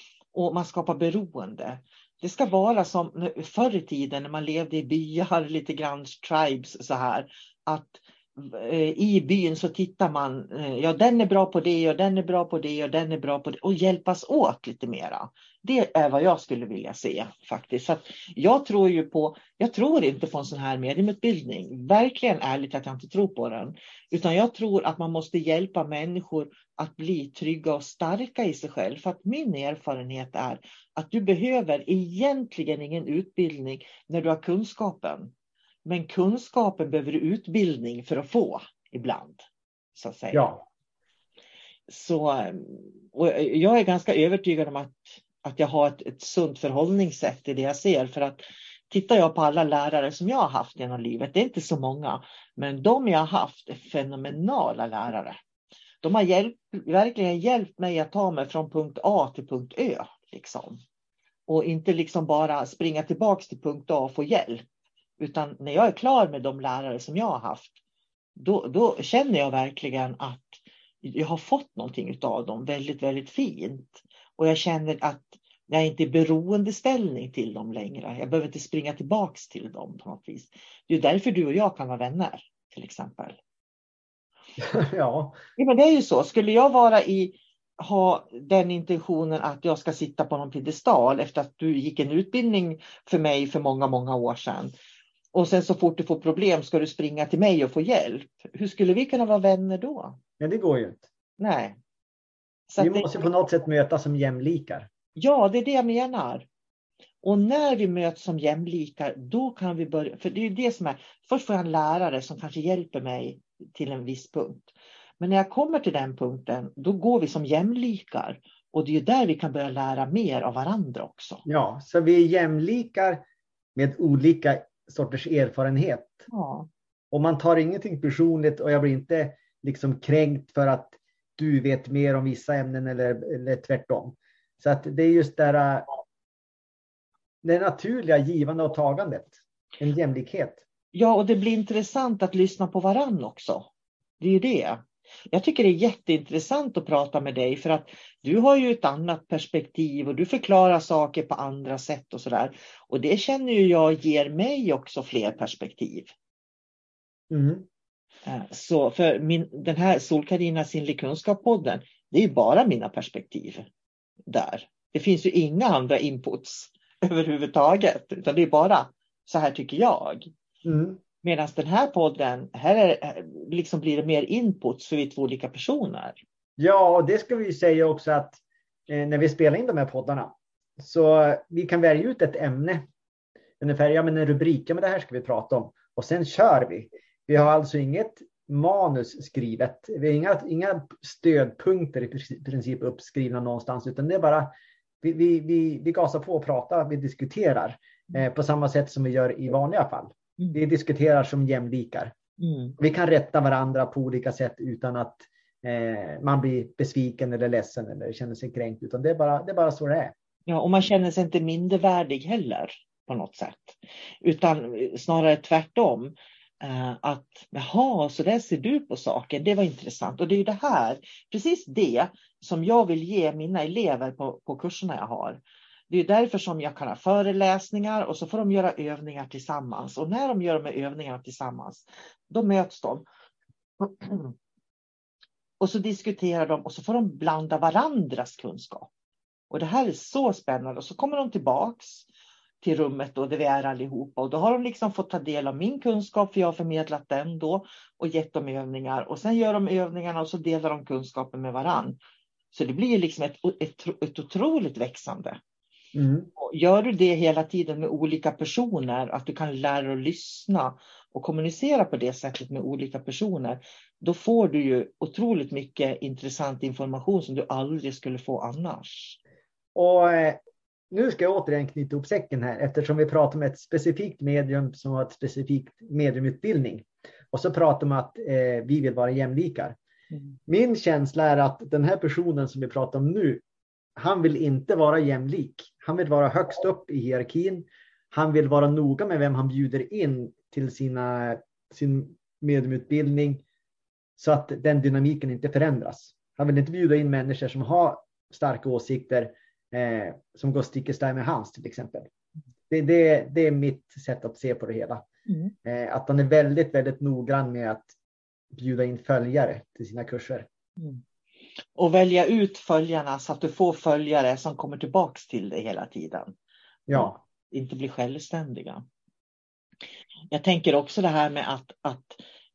Och man skapar beroende. Det ska vara som förr i tiden när man levde i byar, lite grann tribes så här. Att Eh, i byn så tittar man, eh, ja den är bra på det och den är bra på det och den är bra på det och hjälpas åt lite mera. Det är vad jag skulle vilja se faktiskt. Så jag tror ju på, jag tror inte på en sån här mediumutbildning. Verkligen ärligt att jag inte tror på den. Utan jag tror att man måste hjälpa människor att bli trygga och starka i sig själv. För att min erfarenhet är att du behöver egentligen ingen utbildning när du har kunskapen. Men kunskapen behöver du utbildning för att få ibland. Så att säga. Ja. Så, och jag är ganska övertygad om att, att jag har ett, ett sunt förhållningssätt i det jag ser. För att tittar jag på alla lärare som jag har haft genom livet, det är inte så många, men de jag har haft är fenomenala lärare. De har hjälpt, verkligen hjälpt mig att ta mig från punkt A till punkt Ö. Liksom. Och inte liksom bara springa tillbaks till punkt A och få hjälp. Utan när jag är klar med de lärare som jag har haft, då, då känner jag verkligen att jag har fått någonting av dem väldigt, väldigt fint. Och jag känner att jag inte är beroendeställning till dem längre. Jag behöver inte springa tillbaks till dem på något vis. Det är därför du och jag kan vara vänner, till exempel. ja. ja men det är ju så. Skulle jag vara i, ha den intentionen att jag ska sitta på någon piedestal efter att du gick en utbildning för mig för många, många år sedan och sen så fort du får problem ska du springa till mig och få hjälp. Hur skulle vi kunna vara vänner då? Ja, det går ju inte. Nej. Så vi måste det... på något sätt mötas som jämlikar. Ja, det är det jag menar. Och när vi möts som jämlikar, då kan vi börja. För det är det som är. Först får jag en lärare som kanske hjälper mig till en viss punkt. Men när jag kommer till den punkten, då går vi som jämlikar. Och det är där vi kan börja lära mer av varandra också. Ja, så vi är jämlikar med olika sorters erfarenhet. Ja. Och man tar ingenting personligt och jag blir inte liksom kränkt för att du vet mer om vissa ämnen eller, eller tvärtom. Så att det är just äh, det naturliga givande och tagandet. En jämlikhet. Ja, och det blir intressant att lyssna på varann också. Det är ju det. Jag tycker det är jätteintressant att prata med dig för att du har ju ett annat perspektiv och du förklarar saker på andra sätt och sådär. Och det känner ju jag ger mig också fler perspektiv. Mm. Eh, så för min, den här Solkarina Sinnlig kunskap-podden, det är ju bara mina perspektiv där. Det finns ju inga andra inputs överhuvudtaget, utan det är bara så här tycker jag. Mm. Medan den här podden, här är, eh, liksom blir det mer input för vi två olika personer. Ja, och det ska vi säga också att eh, när vi spelar in de här poddarna så vi kan välja ut ett ämne. Ungefär, ja men en rubrik, ja men det här ska vi prata om. Och sen kör vi. Vi har alltså inget manus skrivet. Vi har inga, inga stödpunkter i princip uppskrivna någonstans, utan det är bara vi, vi, vi, vi gasar på och pratar, vi diskuterar eh, på samma sätt som vi gör i vanliga fall. Vi diskuterar som jämlikar. Mm. Vi kan rätta varandra på olika sätt utan att eh, man blir besviken eller ledsen eller känner sig kränkt. Utan det är bara, det är bara så det är. Ja, och man känner sig inte mindervärdig heller på något sätt. Utan snarare tvärtom. Eh, att jaha, så där ser du på saken. Det var intressant. Och det är ju det här, precis det som jag vill ge mina elever på, på kurserna jag har. Det är därför som jag kan ha föreläsningar och så får de göra övningar tillsammans. Och när de gör de här övningarna tillsammans, då möts de. Och så diskuterar de och så får de blanda varandras kunskap. Och det här är så spännande. Och så kommer de tillbaks till rummet då, där vi är allihopa. Och då har de liksom fått ta del av min kunskap, för jag har förmedlat den då och gett dem övningar. Och sen gör de övningarna och så delar de kunskapen med varann. Så det blir liksom ett, ett, ett otroligt växande. Mm. Gör du det hela tiden med olika personer, att du kan lära dig lyssna och kommunicera på det sättet med olika personer, då får du ju otroligt mycket intressant information som du aldrig skulle få annars. Och eh, nu ska jag återigen knyta ihop säcken här eftersom vi pratar om ett specifikt medium som har ett specifikt mediumutbildning. Och så pratar man att eh, vi vill vara jämlikar. Mm. Min känsla är att den här personen som vi pratar om nu, han vill inte vara jämlik. Han vill vara högst upp i hierarkin. Han vill vara noga med vem han bjuder in till sina, sin mediumutbildning så att den dynamiken inte förändras. Han vill inte bjuda in människor som har starka åsikter eh, som går stick i stäv med hans till exempel. Det, det, det är mitt sätt att se på det hela. Mm. Eh, att han är väldigt, väldigt noggrann med att bjuda in följare till sina kurser. Mm. Och välja ut följarna så att du får följare som kommer tillbaks till dig hela tiden. Ja. Inte bli självständiga. Jag tänker också det här med att, att